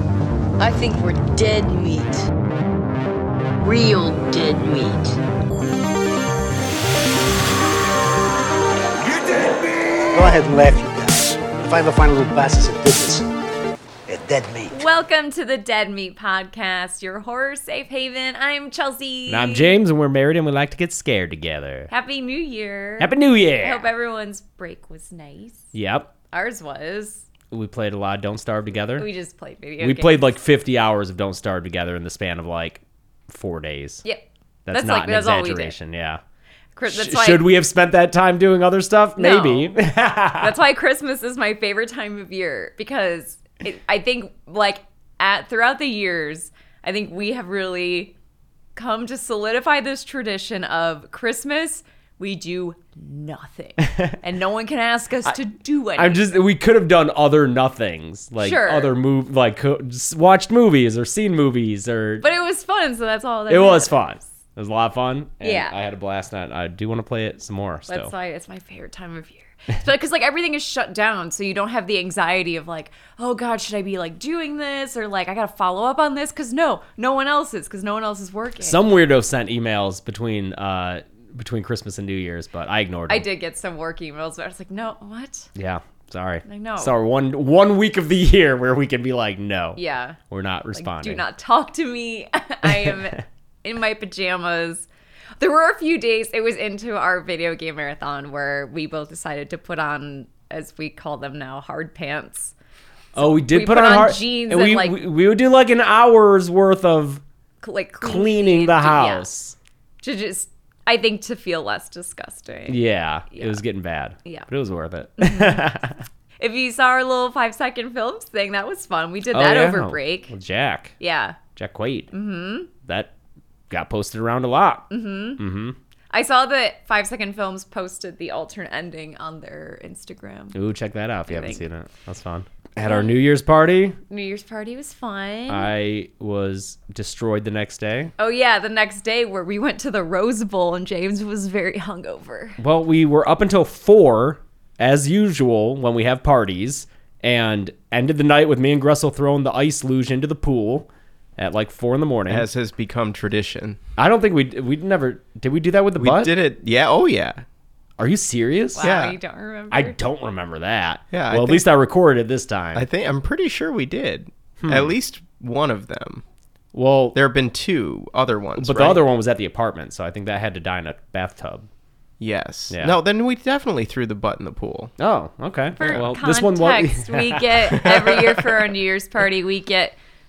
I think we're dead meat. Real dead meat. Go ahead and laugh, you guys. If I ever find a little bastard that did this, they're dead meat. Welcome to the Dead Meat Podcast, your horror safe haven. I'm Chelsea. And I'm James, and we're married, and we like to get scared together. Happy New Year. Happy New Year! I hope everyone's break was nice. yep. Ours was. We played a lot of Don't Starve Together. We We, just played video games. played like 50 hours of Don't Starve Together in the span of like four days. Yep. That's, not an exaggeration. yeah. All we did. Chri- Sh- That's why, Should we have spent that time doing other stuff? No. Maybe. That's why Christmas is my favorite time of year because it, I think like at throughout the years, I think we have really come to solidify this tradition of Christmas. We do nothing, and no one can ask us to do anything. I'm just we could have done other nothings like Sure. other move like co- just watched movies or seen movies or but it was fun, so that's all. That it was matters. fun. It was a lot of fun. and Yeah. I had a blast. And I I do want to play it some more. So. That's why it's my favorite time of year. But because like everything is shut down, so you don't have the anxiety of like, oh God, should I be like doing this or like I gotta follow up on this? Because no, no one else is because no one else is working. Some weirdo sent emails between uh between Christmas and New Year's, but I ignored it. I did get some work emails, but I was like, no, what? Yeah, sorry. I know. So one one week of the year where we can be like, no, Yeah, we're not like, responding. do not talk to me. I am in my pajamas. There were a few days. It was into our video game marathon where we both decided to put on, as we call them now, hard pants. Oh, we did we put, put on, on hard- jeans we, and, like- we we would do like an hour's worth of cl- like clean cleaning feed the to- yeah. house. to just I think to feel less disgusting. Yeah, it was getting bad. Yeah. but it was worth it. If you saw our little five second films thing, that was fun. We did Oh, that yeah. over break. Well, Jack, Yeah. Jack Quaid. Mm-hmm. That got posted around a lot. Mm-hmm. I saw that five second films posted the alternate ending on their Instagram. Ooh, check that out if you haven't think. seen it. That's fun. At our New Year's party, New Year's party was fun. Uh, I was destroyed the next day. oh yeah, the next day where we went to the Rose Bowl and James was very hungover. Well, we were up until four, as usual, when we have parties, and ended the night with me and Gressel throwing the ice luge into the pool at like four in the morning. as has become tradition. I don't think we we never did we do that with the We butt. did it. Yeah. Oh, yeah. Are you serious? Wow, Yeah. you don't remember. I don't remember that. Yeah, I Well, at think- least I recorded it this time. I think I'm pretty sure we did. Hmm. At least one of them. well, There have been two other ones. but the other one was at the apartment, so I think that had to die in a bathtub. Yes. Yeah. No, then we definitely threw the butt in the pool. Oh, okay. For well, context, this one was. we get every year for our New Year's party, we get